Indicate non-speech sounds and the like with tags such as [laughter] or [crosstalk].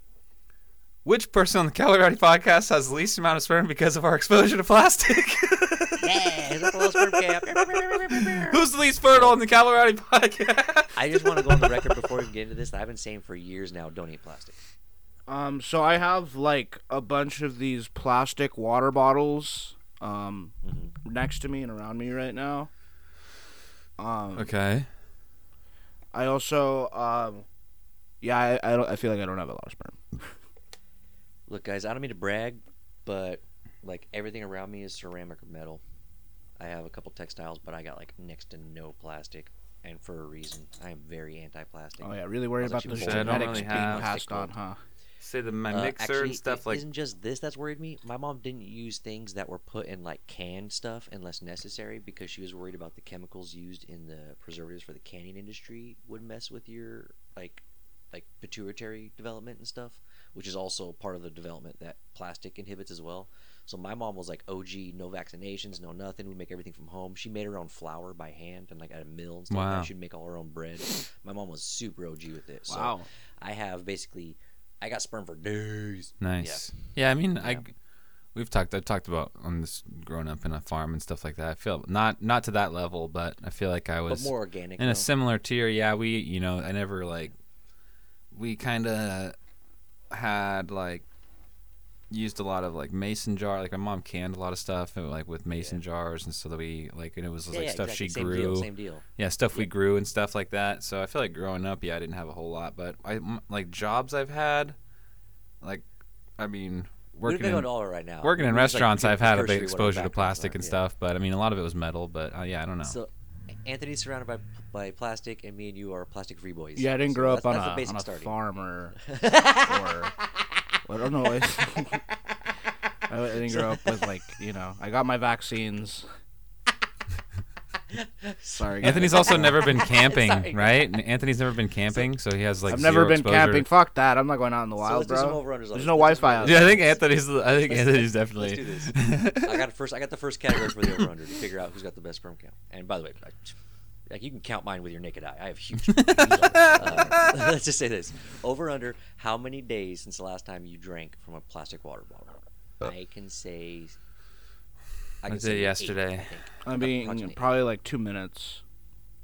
Which person on the Calorie podcast has the least amount of sperm because of our exposure to plastic? Yeah, is that the little sperm [laughs] [laughs] cap? Who's the least fertile on the Calorie podcast? I just want to go on the record before we get into this that I've been saying for years now, don't eat plastic. Um, so I have like a bunch of these plastic water bottles, um, Mhm. next to me and around me right now. Um, [laughs] Okay. I also, um, yeah, I, I don't. I feel like I don't have a lot of sperm. Look, guys, I don't mean to brag, but like everything around me is ceramic or metal. I have a couple textiles, but I got like next to no plastic, and for a reason. I am very anti-plastic. Oh yeah, really worried That's about what those you said. I don't genetics really being have- passed on, huh? Say the my Uh, mixer actually, and stuff it like isn't just this that's worried me. My mom didn't use things that were put in like canned stuff unless necessary because she was worried about the chemicals used in the preservatives for the canning industry would mess with your like like pituitary development and stuff, which is also part of the development that plastic inhibits as well. So my mom was like OG, no vaccinations, no nothing. We make everything from home. She made her own flour by hand and like at a mill and stuff. like that. Wow. She'd make all her own bread. My mom was super OG with it. So Wow. I have basically I got sperm for days. Nice. Yeah, I mean, I Yeah. we've talked. I've talked about on this growing up in a farm and stuff like that. I feel not not to that level, but I feel like I But was more organic. in though. a similar tier. Yeah, we you know I never like we kind of had like used a lot of like mason jar like my mom canned a lot of stuff and like with mason jars and so that we like and it was Yeah, like yeah, stuff exactly. she same grew Deal, same deal. yeah stuff we grew and stuff like that so i feel like growing up yeah i didn't have a whole lot but i m- like jobs i've had like i mean We're working going in, to all right now. working in We're just, like, restaurants giving i've had a cursory big what our exposure to backgrounds plastic are, and yeah. stuff but i mean a lot of it was metal but uh, yeah i don't know So, [laughs] Anthony's surrounded by by plastic, and me and you are plastic free boys. Yeah, I didn't So grow up that's- on that's the basic a, on [laughs] a starting. farm or, or I don't know. [laughs] it's- I didn't grow up with like you know. I got my vaccines. Sorry, guys. anthony's also never been [laughs] camping Sorry. right And anthony's never been camping so he has like I've never zero been exposure. camping. Fuck that. I'm not going out in the So wild, let's do some bro. overrunners on There's this. no Let's do some Wi-Fi out overrunners. Dude, I think Anthony's. I think Anthony's Let's definitely. do [laughs] this. [laughs] I [laughs] got a first. I got the first category for the over under to figure out who's got the best sperm count. And by the way, I, like you can count mine with your naked eye. I have huge. [laughs] uh, let's just say this: over under. How many days since the last time you drank from a plastic water bottle? Uh, I can say. I did eight, yesterday. I think. I mean, Approximately. probably like two minutes.